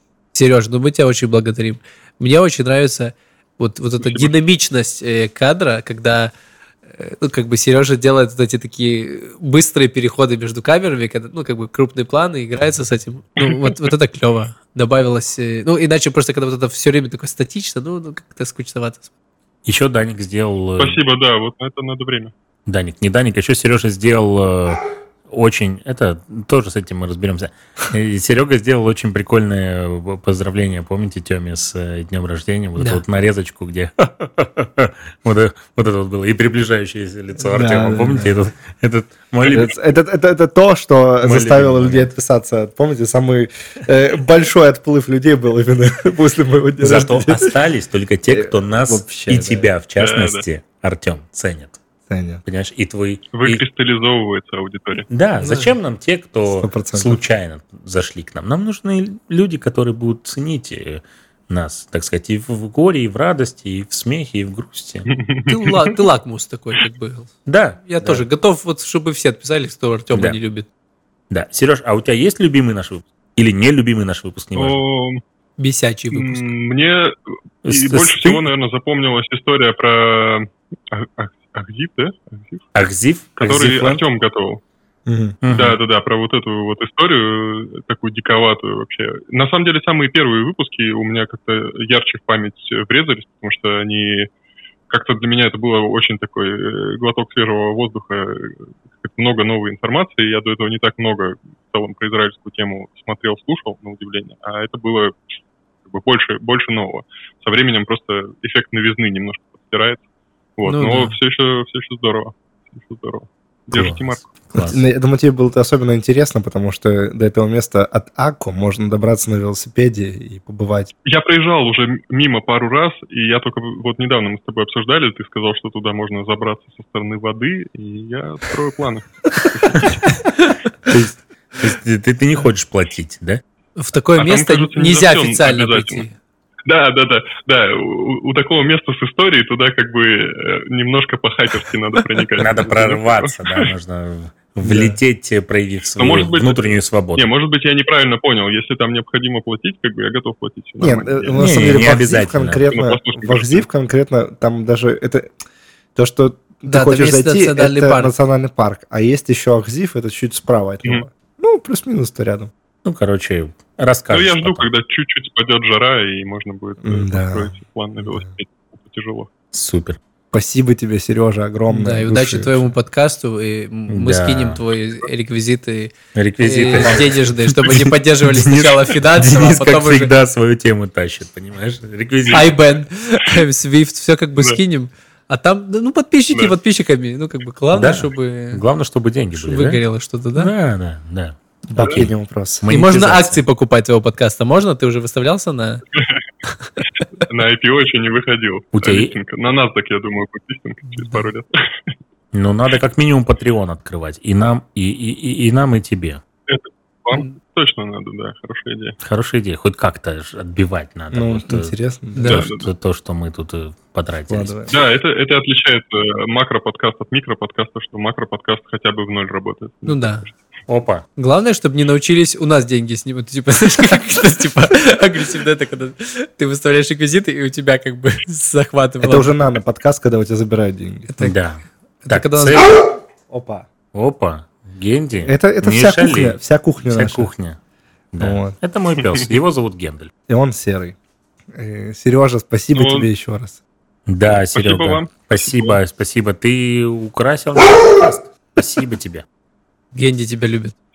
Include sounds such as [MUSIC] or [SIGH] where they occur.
Сереж, ну мы тебя очень благодарим. Мне очень нравится вот, вот эта динамичность э, кадра, когда э, ну, как бы Сережа делает вот эти такие быстрые переходы между камерами, когда, ну, как бы крупные планы, играется с этим. Ну, вот, вот это клево. Добавилось. э, Ну, иначе просто, когда вот это все время такое статично, ну, ну, как-то скучновато. Еще Даник сделал... э, Спасибо, да, вот на это надо время. Даник, не Даник, еще Сережа сделал э, очень, это тоже с этим мы разберемся. И Серега сделал очень прикольное э, поздравление, помните, Теме с днем рождения, вот Да. эту вот нарезочку, где [LAUGHS] вот, э- вот это вот было, и приближающееся лицо Да, Артема, да, помните, этот, этот мой любимый- Это, это- это- это то, что Мой заставило любимый людей отписаться. Помните, самый э, большой отплыв людей был именно [LAUGHS] после моего дня Зато рождения. остались только те, кто нас Э, Вообще, и да. тебя, в частности, Артем, ценят. Саня, Понимаешь, и твой... и- Выкристаллизовывается аудитория. Да, Да. зачем нам те, кто Сто процентов. случайно зашли к нам? Нам нужны люди, которые будут ценить э, нас, так сказать, и в- в горе, и в радости, и в смехе, и в грусти. [LAUGHS] Ты, ла- ты лакмус такой, как бы. Да, Я да, тоже готов, вот, чтобы все отписались, кто Артема Да. не любит. Да, Сереж, а у тебя есть любимый наш выпуск? Или нелюбимый наш выпуск? Неважно. О, Бесячий м, выпуск. Мне и С- больше с- всего, наверное, запомнилась история про а- а- Ахзит, да? Ахзит? Акзив? Который Акзив Лэнд? Артем готовил. Мгм. Мгм. Да, да, да, про вот эту вот историю, э, такую диковатую вообще. На самом деле, самые первые выпуски у меня как-то ярче в память э, врезались, потому что они как-то для меня это было очень такой э, глоток свежего воздуха, э, как-то много новой информации. Я до этого не так много в целом про израильскую тему смотрел, слушал, на удивление, а это было как бы, больше, больше нового. Со временем просто эффект новизны немножко подстирается. Вот, Ну но да. все еще, все еще здорово. Все еще здорово. Держите Класс, марку. класс. Ну, Я думаю, тебе было это особенно интересно, потому что до этого места от Аку можно добраться на велосипеде и побывать. Я проезжал уже м- мимо пару раз, и я только вот недавно мы с тобой обсуждали, ты сказал, что туда можно забраться со стороны воды, и я строю планы. То есть- то есть ты- ты ты не хочешь платить, да? В такое А там, место кажется, не нельзя за всё официально обязательно. прийти. Да, да, да, да, у, у такого места с историей туда как бы э, немножко по-хакерски надо проникать. Надо прорваться, да, [LAUGHS] нужно влететь, э, проявив свою Ну, может быть, внутреннюю Не, свободу. может быть, я неправильно понял, если там необходимо платить, как бы я готов платить. всё Нет, нормально. Ну, э, Я- на Не, самом не деле, в Ахзив обязательно. Ну, конкретно, послушай, в Ахзив конкретно, там даже это то, что Да, ты там хочешь есть зайти, национальный это парк. национальный парк. А есть еще Ахзив, это чуть справа от него. Ну, плюс-минус то рядом. Ну, короче, Ну, расскажешь я жду, потом. когда чуть-чуть спадет жара, и можно будет э, М-да. построить план на велосипеде. Это тяжело. Супер. Спасибо тебе, Сережа, огромное. Да, и души. удачи твоему подкасту, и м- мы Ну, Да. скинем твои реквизиты, [LAUGHS] э, Реквизиты. денежные, чтобы они [LAUGHS] поддерживали Денис- сначала финансово, а Денис, как потом уже А всегда, свою тему тащит, понимаешь? Реквизит. [LAUGHS] iBand, э, Swift, все как бы Да. скинем, А там, да, ну, подписчики Да. подписчиками. Ну, как бы, главное, Да. чтобы [LAUGHS] Главное, чтобы деньги были, да? выгорело что-то, да? Да, да, да. Последний вопрос. И Ну, можно а- Монетизация. акции покупать твоего подкаста. Можно? Ты уже выставлялся на... На IPO еще не выходил. У тебя е- Листинг. На нас так, я думаю, будет листинг через пару лет. Ну, надо как минимум Patreon открывать. И нам, и, и, и, и нам, и тебе. Вам точно надо, да, хорошая идея. Хорошая идея. Хоть как-то ж отбивать надо. Ну, вот, э, интересно. то, Да, да, что, то, что мы тут э, потратились. Вкладываем. Да, это, это отличает э, макроподкаст от микроподкаста, что макроподкаст хотя бы в ноль работает. Ну да. Опа. Главное, чтобы не научились у нас деньги снимать. Типа, [LAUGHS] знаешь, как это, типа, агрессивно, это когда ты выставляешь реквизиты, и у тебя как бы [LAUGHS] захватывало. Это уже нано подкаст, когда у тебя забирают деньги. Это- да. это Так, когда у нас- цель- Опа. Опа. Генди. Это, это не вся шали. кухня, вся кухня Вся наша. кухня. Да. Вот. Это мой пес. Его зовут Гендель. И он серый. Э, Сережа, спасибо Ну, тебе еще раз. Да, Спасибо Серега. вам. Спасибо, спасибо. Ты украсил наш подкаст. Спасибо тебе. Генди тебя любит.